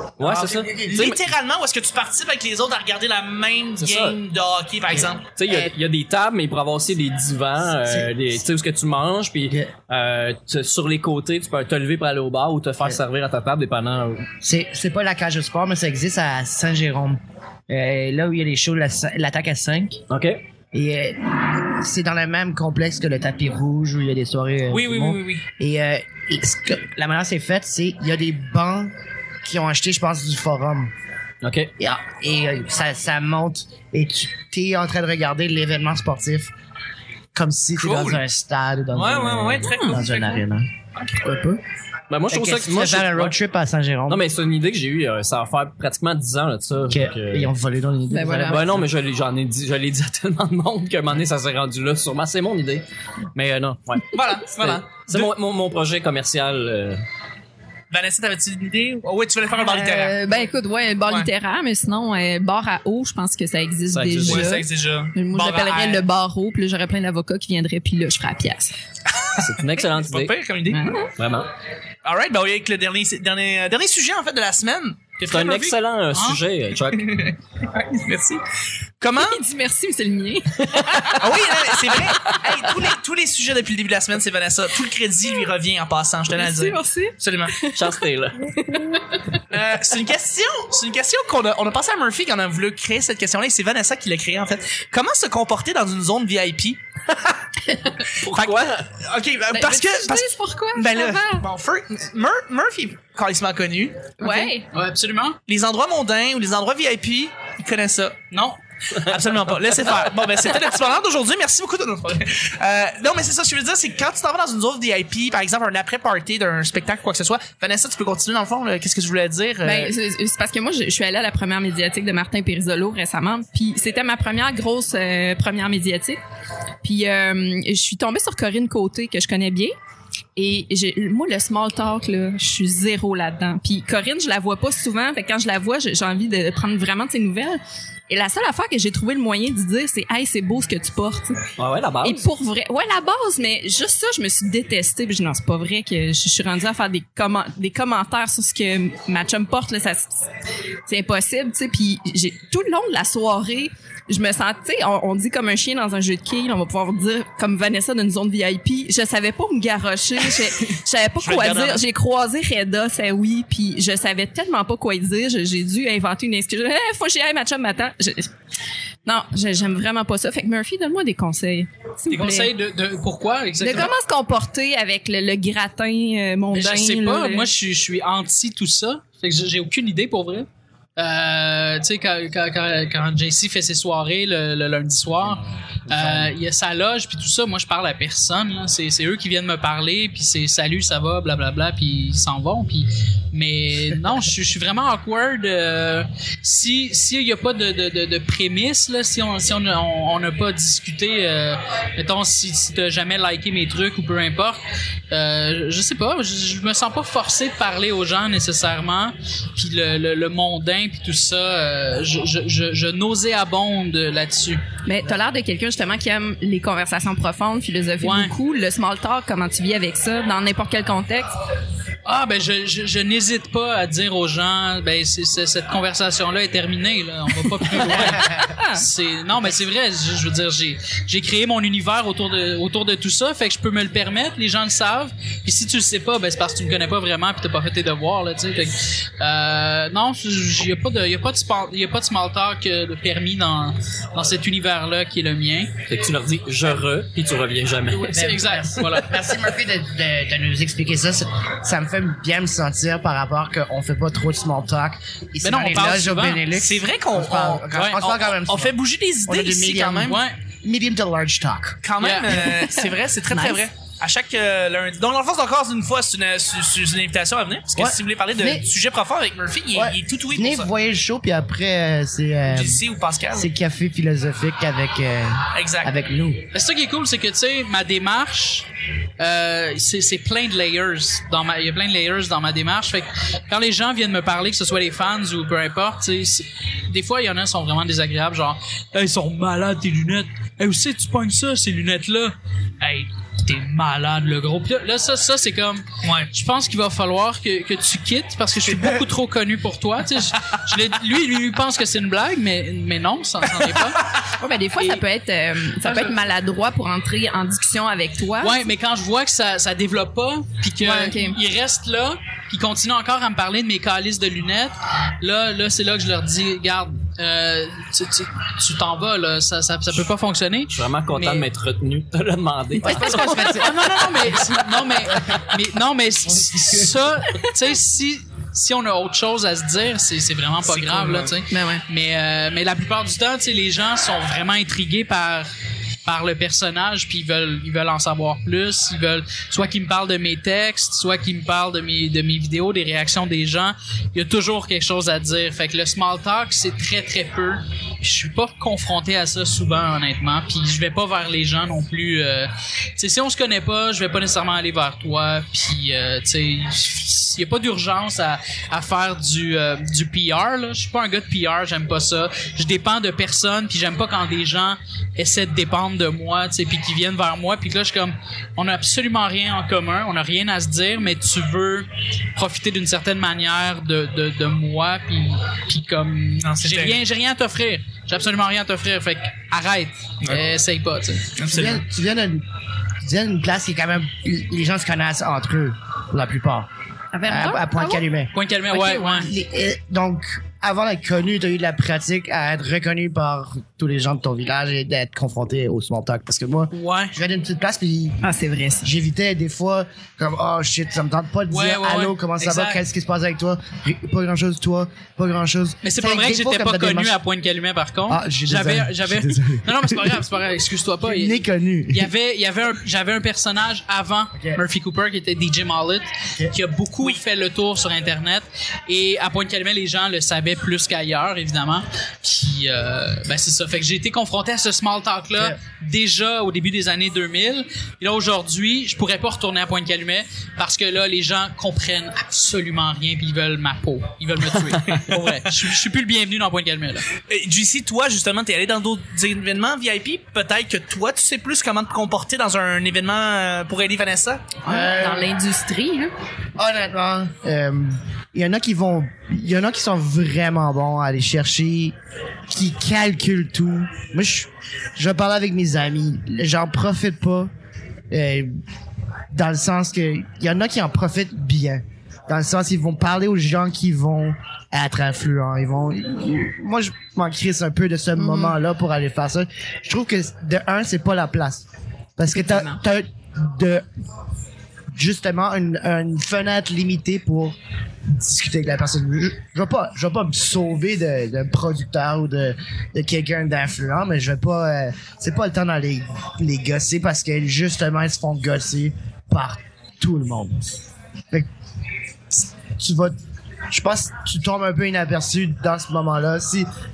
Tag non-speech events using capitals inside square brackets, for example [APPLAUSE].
Ouais, c'est ça. ok, ok, Tu sais, mais- Littéralement, où est-ce que tu participes avec les autres à regarder la même game C'est ça. de hockey, par exemple? Tu sais, il y a- il y, a des tables, mais il pourrait avoir aussi des divans, euh, Euh, C'est- des- tu sais, où ce que tu manges, puis Yeah. euh, tu- sur les côtés, tu peux te lever pour aller au bar ou te faire servir à ta table, dépendant. où. C'est, c'est pas la cage au sport, mais ça existe à Saint-Jérôme. Euh, là où il y a les shows, la- l'attaque à 5. OK? Et euh, c'est dans le même complexe que le tapis rouge où il y a des soirées. euh, Oui, tout oui, le oui, monde. oui, oui. Et, euh, et ce que- la manière c'est faite, c'est il y a des bancs qui ont acheté, je pense, du forum. OK. Et, ah, et, euh, ça, ça monte et tu t'es en train de regarder l'événement sportif comme si tu Cool. dans un stade ou dans Ouais, un, ouais, ouais, très cool, dans très un cool. arena. Pourquoi pas? Ben, moi, je Fait trouve que ça si que. tu Moi, fais je- faire un road trip à Saint-Jérôme. Non, mais c'est une idée que j'ai eue, euh, ça va faire pratiquement 10 ans, là, de ça. que- Fait que- Ils ont volé dans une idée. Ben voilà. Ben non, mais je l'ai- j'en ai dit, je l'ai dit à [LAUGHS] tellement de monde qu'à un moment donné, ça s'est rendu là. Sûrement, c'est mon idée. Mais euh, non, [LAUGHS] ouais. Voilà, voilà. C'est mon, mon, mon projet commercial. euh, Vanessa, t'avais-tu une idée? Oh, oui, tu voulais faire un bar littéraire. Euh, ben écoute, ouais, bar Ouais. littéraire, mais sinon, euh, bar à eau, je pense que ça existe Ça existe. Euh, déjà. Ouais, ça existe déjà. Moi, Bar je l'appellerais à- le bar eau, puis là, j'aurais plein d'avocats qui viendraient, puis là, je ferais la pièce. c'est une excellente C'est pas idée. pire comme idée. Vraiment. Alright, ben oui, avec le dernier, dernier, euh, dernier sujet, en fait, de la semaine. que C'est un Fred Murphy- excellent Hein? euh, sujet, euh, [LAUGHS] Chuck. [LAUGHS] Merci. Comment? Il dit merci, mais c'est le mien. Ah oui, hein, c'est vrai. Hey, tous, les, tous les sujets depuis le début de la semaine, c'est Vanessa. Tout le crédit lui revient en passant, je tenais à le merci, dire. merci. Absolument. Chance, t'es là. Euh, c'est une question, c'est une question qu'on a, on a passé à Murphy quand on a voulu créer cette question-là et c'est Vanessa qui l'a créée en fait. Comment se comporter dans une zone VIP? Pourquoi? Ok, ben, parce Ben, que, tu parce sais pourquoi? ben là, ça va. bon, Fur- Mur- Murphy, est carrément connu. Ouais. Ouais, absolument. Les endroits mondains ou les endroits VIP, ils connaissent ça. Non. Absolument pas. Laissez faire. Bon, ben, c'était le petit moment d'aujourd'hui. Merci beaucoup de notre. Euh, non, mais c'est ça, ce que je veux dire, c'est que quand tu t'en vas dans une zone VIP, par exemple, un après-party d'un spectacle, quoi que ce soit, Vanessa, tu peux continuer dans le fond, là. Qu'est-ce que je voulais dire? euh, Ben, c'est c'est parce que moi, je, je suis allée à la première médiatique de Martin Perisolo récemment, puis c'était ma première grosse euh, première médiatique. Puis euh, je suis tombée sur Corinne Côté, que je connais bien. Et j'ai- moi, le small talk, là, je suis zéro là-dedans. Puis Corinne, je la vois pas souvent. Fait que quand je la vois, j'ai j'ai envie de prendre vraiment de ses nouvelles. Et la seule affaire que j'ai trouvé le moyen de dire, c'est « Hey, c'est beau ce que tu portes. » Ouais, ouais, la base. Et pour vrai, ouais, la base, mais juste ça, je me suis détestée. Puis je dis, non, c'est pas vrai que je suis rendue à faire des, comment- des commentaires sur ce que ma chum porte. Là, ça, c'est impossible, tu sais. Puis j'ai tout le long de la soirée, je me sens, tu sais, on, on dit comme un chien dans un jeu de quilles, on va pouvoir dire comme Vanessa d'une zone VIP. Je savais pas où me garrocher, je, je savais pas Je vais quoi le garder dire. en- J'ai croisé Reda, c'est oui, puis je savais tellement pas quoi dire. Je- J'ai dû inventer une excuse. Eh, faut que j'y aille, ma chum m'attend. Je- Non, je- j'aime vraiment pas ça. Fait que Murphy, donne-moi des conseils. s'il Des vous plaît. conseils de, de pourquoi De exactement? comment se comporter avec le, le gratin euh, mondain. je sais pas. là, le- Moi, je suis, je suis anti tout ça. Fait que j'ai j'ai aucune idée pour vrai. Euh, tu sais, quand, quand, quand, quand JC fait ses soirées le, le lundi soir, euh, il y a sa loge, puis tout ça. Moi, je parle à personne. là. C'est c'est eux qui viennent me parler, puis c'est salut, ça va, blablabla, puis ils s'en vont. Puis... Mais non, je, suis- je suis vraiment awkward. euh, si S'il n'y a pas de, de, de, de prémisse, là, si on si on n'a on, on n'a pas discuté, euh, mettons, si, si tu jamais liké mes trucs ou peu importe, euh, je sais pas, je, je me sens pas forcé de parler aux gens nécessairement. Puis le, le, le mondain, puis tout ça, euh, je, je, je, je nauséabonde là-dessus. Mais t'as l'air de quelqu'un justement qui aime les conversations profondes, philosophie Ouais. beaucoup, le small talk, comment tu vis avec ça dans n'importe quel contexte. Ah, ben, je, je, je n'hésite pas à dire aux gens, ben, c'est- c'est- cette conversation-là est terminée, là. On va pas plus loin. [LAUGHS] Ah! C'est non, mais c'est vrai. Je, je veux dire, j'ai j'ai créé mon univers autour de autour de tout ça, fait que je peux me le permettre. Les gens le savent. Puis si tu le sais pas, ben c'est parce que tu me connais pas vraiment, puis t'as pas fait tes devoirs là, tu sais. Fait que, euh, non, il y a pas de y a pas de span- y a pas de small talk euh, de permis dans dans cet univers là qui est le mien. Fait que tu leur dis je re, puis tu reviens jamais. [LAUGHS] C'est exact. [LAUGHS] Voilà. Merci Murphy de, de- de nous expliquer ça. Ça- Ça me fait bien me sentir par rapport qu'on fait pas trop de small talk. Ici, Mais non, dans on les parle loges au souvent. Benelux. C'est vrai qu'on On se parle, on- on se parle ouais, quand même on- on souvent. fait bouger des On a idées des ici millions. quand même. Ouais. Medium to large talk. Quand même, Yeah. euh, c'est vrai, c'est très très Nice. vrai. À chaque euh, lundi. Donc, dans le fond, c'est encore une fois, c'est une, c'est- c'est une invitation à venir. Parce que Ouais. si vous voulez parler de Venez. sujets sujet profond avec Murphy, il, est- Ouais. il est tout oui Venez pour ça. voyez le show, puis après, euh, c'est euh, JC ou Pascal. c'est café philosophique avec, euh, Exact. avec nous. Mais ça qui est cool, c'est que, tu sais, ma démarche, euh, c'est c'est plein de layers. dans ma- Il y a plein de layers dans ma démarche. Fait que quand les gens viennent me parler, que ce soit les fans ou peu importe, tu sais, c'est- des fois, il y en a qui sont vraiment désagréables, genre, « Hey, ils sont malades, tes lunettes. Hey, où c'est que tu pognes ça, ces lunettes-là? Hey, t'es malade, le gros. » Puis là, là, ça, ça c'est comme... Ouais. Je pense qu'il va falloir que, que tu quittes parce que je suis beaucoup trop connu pour toi. Tu sais, je- je l'ai- lui, lui, il pense que c'est une blague, mais, mais non, ça n'en est pas. Ouais, ben, des fois, ça peut être, euh, ça peut être maladroit pour entrer en discussion avec toi. Ah, Ouais, mais quand je vois que ça ça développe pas, puis que Ouais, ok. ils restent là, puis ils continuent encore à me parler de mes calices de lunettes, là là c'est là que je leur dis regarde, euh, tu tu- tu t'en vas là, ça, ça ça peut pas fonctionner. Je suis vraiment content Mais- de m'être retenu, de le demander. Ouais, c'est parce que je me dis, Ah, non, non, non, mais, c'est- non, mais, mais- non, mais c- c- ça, tu sais, si, si on a autre chose à se dire, c'est c'est vraiment pas C'est grave, cool, là, ouais. tu sais. Ben ouais. Mais, euh, mais la plupart du temps, tu sais, les gens sont vraiment intrigués par par le personnage puis ils veulent ils veulent en savoir plus ils veulent soit qu'ils me parlent de mes textes soit qu'ils me parlent de mes de mes vidéos des réactions des gens il y a toujours quelque chose à dire fait que le small talk c'est très très peu je suis pas confronté à ça souvent honnêtement puis je vais pas vers les gens non plus euh, tu sais si on se connaît pas je vais pas nécessairement aller vers toi puis euh, tu sais il y a pas d'urgence à, à faire du euh, du PR là je suis pas un gars de PR j'aime pas ça je dépends de personne puis j'aime pas quand des gens essaient de dépendre de moi tu sais puis qui viennent vers moi puis que là je suis comme on a absolument rien en commun on a rien à se dire mais tu veux profiter d'une certaine manière de, de, de moi puis puis comme Non, c'est j'ai terrible. rien j'ai rien à t'offrir j'ai absolument rien à t'offrir fait que arrête Euh, Ouais. essaye pas tu sais Tu viens, Absolument. tu viens d'une tu viens d'une place qui est quand même. Les gens se connaissent entre eux, la plupart. À À, Verdun? à Ah ouais? Pointe-Calumet. point calmé Ok, ouais ouais. ouais Les- euh, Donc, avant d'être connu, tu as eu de la pratique à être reconnu par tous les gens de ton village et d'être confronté au small talk. Parce que moi, ouais je viens d'une petite place, puis Ah, c'est vrai, ça. j'évitais des fois, comme, oh shit, ça me tente pas de Ouais, dire ouais, allô, ouais. comment ça Exact. va, qu'est-ce qui se passe avec toi, Ri- pas grand chose, toi, pas grand chose. Mais c'est pas vrai que j'étais pas connu à Pointe-Calumet, par contre. Ah, j'ai J'avais, désolé, j'avais. j'ai désolé. Non, non, mais c'est pas grave, c'est pas grave. Excuse-toi pas. Il Il, est connu. il y avait, il y avait un, j'avais un personnage avant Ok. Murphy Cooper qui était DJ Mallet, qui a beaucoup fait le tour sur Internet. Et à Pointe-Calumet, les gens le savaient plus qu'ailleurs, évidemment. Puis, euh, ben c'est ça. Fait que j'ai été confronté à ce small talk-là Ok. déjà au début des années 2000. Et là, aujourd'hui, je pourrais pas retourner à Pointe-Calumet parce que là, les gens comprennent absolument rien puis ils veulent ma peau. Ils veulent me [LAUGHS] tuer. Pour vrai. Je, suis- je suis plus le bienvenu dans Pointe-Calumet, là. Et JC, Euh, toi, justement, t'es allé dans d'autres événements VIP. Peut-être que toi, tu sais plus comment te comporter dans un événement euh, pour aider Vanessa. Euh, Dans l'industrie, hein. là. Honnêtement, euh, il y en a qui vont, il y en a qui sont vraiment bons à aller chercher, qui calculent tout. Moi, je, je parle avec mes amis, j'en profite pas, euh, dans le sens que il y en a qui en profitent bien, dans le sens ils vont parler aux gens qui vont être influents, ils vont. Moi, je m'en crisse un peu de ce moment-là pour aller faire ça. Je trouve que de un, c'est pas la place, parce que t'as, Effectivement. t'as de justement une, une fenêtre limitée pour discuter avec la personne. Je, je vais pas, je vais pas me sauver de- d'un producteur ou de, de quelqu'un d'influent, mais je vais pas. euh, c'est pas le temps d'aller les gosser parce que justement ils se font gosser par tout le monde. Fait que tu vas, je pense, que tu tombes un peu inaperçu dans ce moment-là. Si